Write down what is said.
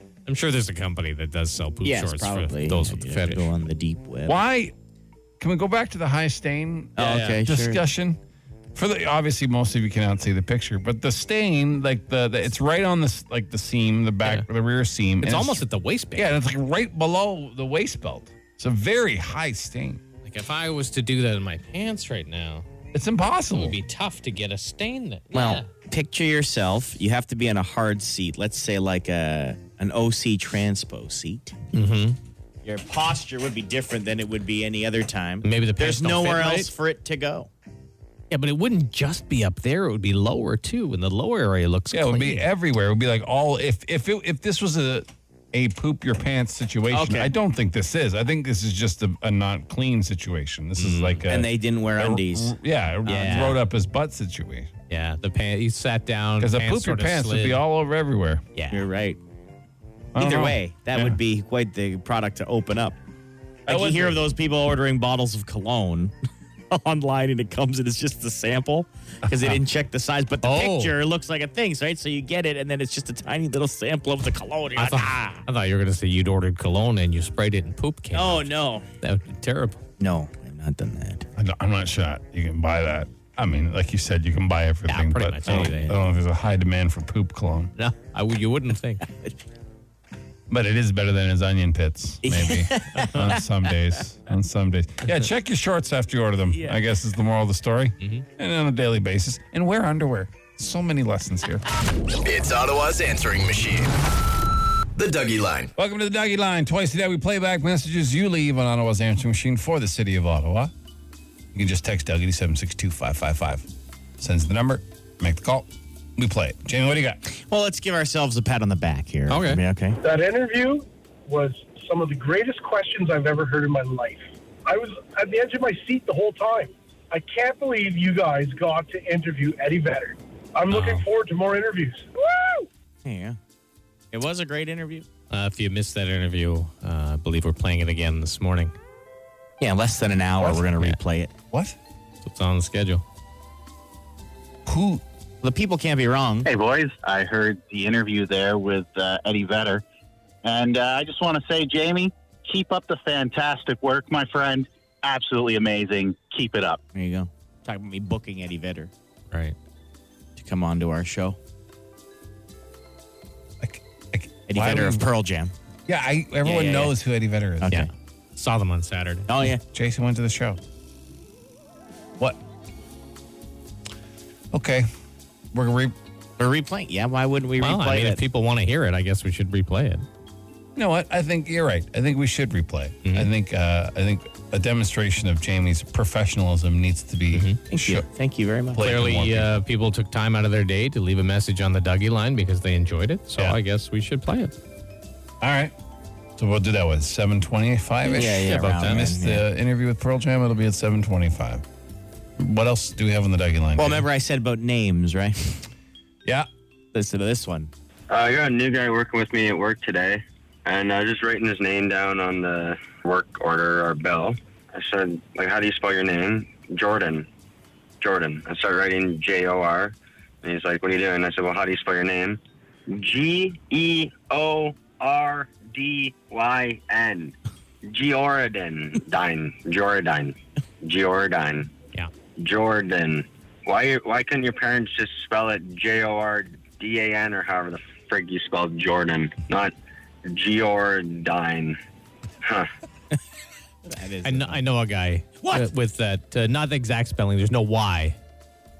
I'm sure there's a company that does sell poop Yes, shorts probably. for those with the You'd have to fetish. Go on the deep web. Why? Can we go back to the high stain Oh, Yeah, okay. Sure. discussion? For the obviously, most of you cannot see the picture, but the stain, like the, the it's right on this like the seam, the back, Yeah. the rear seam. and It's almost at the waistband. Yeah, and it's like right below the waist belt. It's a very high stain. Like if I was to do that in my pants right now, It's it impossible. would be tough to get a stain there. Well, Yeah. picture yourself. You have to be on a hard seat. Let's say like a an OC transpo seat. Mm-hmm. Your posture would be different than it would be any other time. Maybe the pants there's don't nowhere fit right. else for it to go. yeah, but it wouldn't just be up there; it would be lower too, and the lower area looks. yeah, it would clean. be everywhere. It would be like all if if it, if this was a a poop your pants situation. Okay. I don't think this is. I think this is just a, a not clean situation. This Mm. is like a, and they didn't wear a- undies. Yeah, a Yeah. rolled up his butt situation. Yeah, the pants. You sat down Because a pants poop your sorta pants would slid. be all over everywhere. Yeah, You're right. I don't Either know. way, that Yeah. would be quite the product to open up. That Like you would hear be. of those people ordering bottles of cologne online and it comes and it's just a sample because they didn't check the size, but the Oh. picture looks like a thing, right? So you get it and then it's just a tiny little sample of the cologne. You're I like, thought, "Ah." I thought you were gonna say you'd ordered cologne and you sprayed it in poop came. Oh no. that would be terrible. No, I've not done that. I don't- I'm not sure you can buy that. I mean, like you said, you can buy everything, pretty but much I, don't, anything. I don't know if there's a high demand for poop cologne. No, I w- you wouldn't think. But it is better than his onion pits, maybe. on some days. On some days. Yeah, check your shorts after you order them, I guess is the moral of the story. Mm-hmm. And on a daily basis. And wear underwear. So many lessons here. It's Ottawa's answering machine. The Dougie Line. Welcome to the Doggy Line. Twice a day we play back messages you leave on Ottawa's answering machine for the city of Ottawa. You can just text Dougie to 762-555. Sends the number, make the call, we play it. Jamie, what do you got? Well, let's give ourselves a pat on the back here. Okay. I mean, okay. That interview was some of the greatest questions I've ever heard in my life. I was at the edge of my seat the whole time. I can't believe you guys got to interview Eddie Vedder. I'm looking forward to more interviews. Woo! Yeah. It was a great interview. Uh, if you missed that interview, uh, I believe we're playing it again this morning. Yeah, in less than an hour, What? we're going to replay it. What? So it's on the schedule. Who The people can't be wrong. Hey, boys. I heard the interview there with uh, Eddie Vedder. And uh, I just want to say, Jamie, keep up the fantastic work, my friend. Absolutely amazing. Keep it up. There you go. Talking about me booking Eddie Vedder Right. to come on to our show. Like, like, Eddie why Vedder would- of Pearl Jam. Yeah, I, everyone yeah, yeah. knows who Eddie Vedder is. Okay. Yeah. Saw them on Saturday. Oh yeah. Jason went to the show. What? Okay. We're going to re. We're replaying. Yeah, why wouldn't we Well, replay I mean, it? if people want to hear it, I guess we should replay it. You know what? I think you're right. I think we should replay. Mm-hmm. I think uh, I think a demonstration of Jamie's professionalism needs to be Mm-hmm. Thank you. sho- Thank you very much. Play- Clearly, more people. Uh, people took time out of their day to leave a message on the Dougie line because they enjoyed it. So Yeah. I guess we should play it. All right. So we'll do that with 725 ish. Yeah, yeah, About around that. then, missed the interview with Pearl Jam. It'll be at 725. What else do we have on the Dougie line? Well, remember I said about names, right? Yeah. Listen to this one. Uh, I got a new guy working with me at work today, and I was just writing his name down on the work order or bell. I said, like, how do you spell your name? Jordan. Jordan. I started writing J O R, and he's like, what are you doing? I said, well, how do you spell your name? G E O R D Y N. Jordan. Dine. Jordan. Jordan. Yeah. Jordan. Why why couldn't your parents just spell it J O R D A N or however the frig you spelled Jordan, not Giordine? Huh. That is I know, I know a guy What? uh, with that, uh, not the exact spelling. There's no Y,